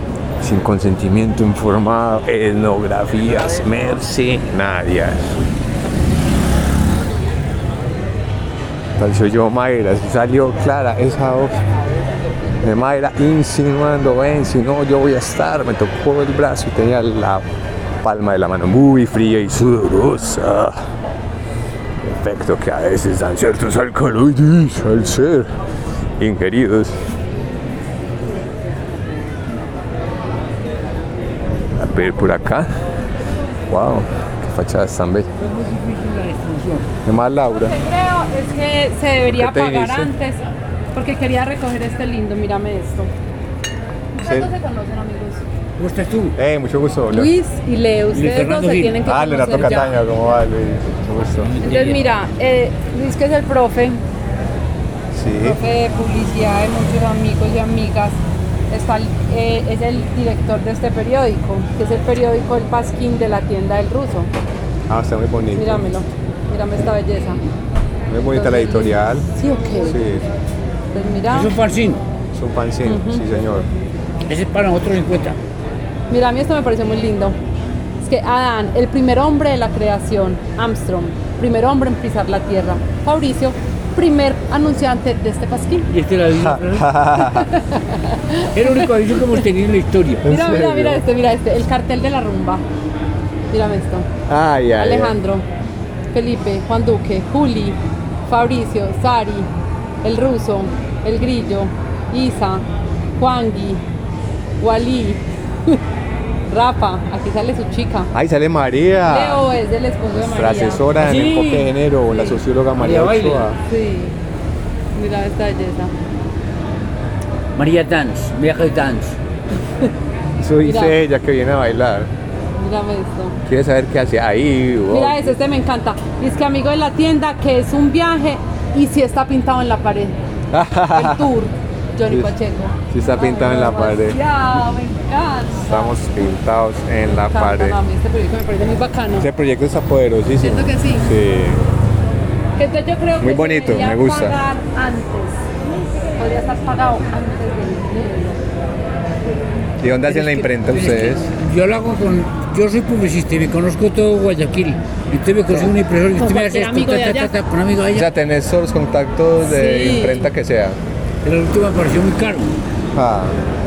Sin consentimiento informado, etnografías mercenarias. Tal soy yo, Mayra, salió clara esa voz de Mayra insinuando, ven, si no, yo voy a estar. Me tocó el brazo y tenía la palma de la mano muy fría y sudorosa efecto que a veces dan ciertos alcaloides al ser ingeridos. A ver por acá. Wow, qué fachadas tan bellas. ¿Qué más, Laura? Creo es que se debería ¿Qué te pagar dice? antes porque quería recoger este lindo, mírame esto. ¿Ustedes Sí. no se conocen, amigos? ¿Cómo estás tú? Eh, mucho gusto. Luis y Leo, ustedes dos se tienen que Ah, Leonardo conocer ya. Cataño, ¿cómo va, Luis? Mucho gusto. Entonces mira, eh, Luis que es el profe, Sí. profe de publicidad de muchos amigos y amigas, está, eh, es el director de este periódico, que es el periódico El Pasquín de la tienda del ruso. Ah, está muy bonito. Míramelo, mírame esta belleza. Muy bonita la editorial. Sí, ok. Sí. Pues mira, Es un fanzine. Es un fanzine, Ujú. sí, señor. Ese es para nosotros 50. Mira, a mí esto me pareció muy lindo. Es que Adán, el primer hombre de la creación, Armstrong, primer hombre en pisar la tierra, Fabricio, primer anunciante de este pasquín. Y este era el el único aviso que hemos tenido en la historia. Mira, mira, mira este, mira este, el cartel de la rumba. Mírame esto. Ay, ay, ay. Alejandro, Felipe, Juan Duque, Juli, Fabricio, Sari, el ruso, el grillo, Isa, Juangui, Wally, Rafa, aquí sale su chica. Ahí sale María. Leo es el esposo de María. Nuestra asesora en Sí. enfoque de género, la socióloga María María. Ochoa. Sí. Mira esta belleza. María Dance, viaje Dance. Eso dice Mira. ella que viene a bailar. Mírame esto. Quiere saber qué hace ahí. wow. Mira ese, este me encanta. Es que amigo de la tienda, que es un viaje y si está pintado en la pared. El tour, Johnny Sí. Pacheco. Sí está pintado en la pared. Ya, me encanta. Estamos pintados en la pared. mami, este proyecto me parece muy bacano. Este proyecto está poderosísimo. Siento que sí. Sí. Entonces yo creo que Muy bonito, me gusta. pagar antes. Podría estar pagado antes del ¿Y dónde hacen la imprenta ustedes? Yo lo hago con. Yo soy publicista y me conozco todo Guayaquil. Entonces me consigo un impresor y usted me hace esto, amigo ta, ta, allá. ta, ta, con amigo de O allá. sea, tenés todos los contactos de Sí. imprenta que sea. El último me pareció muy caro. Ah,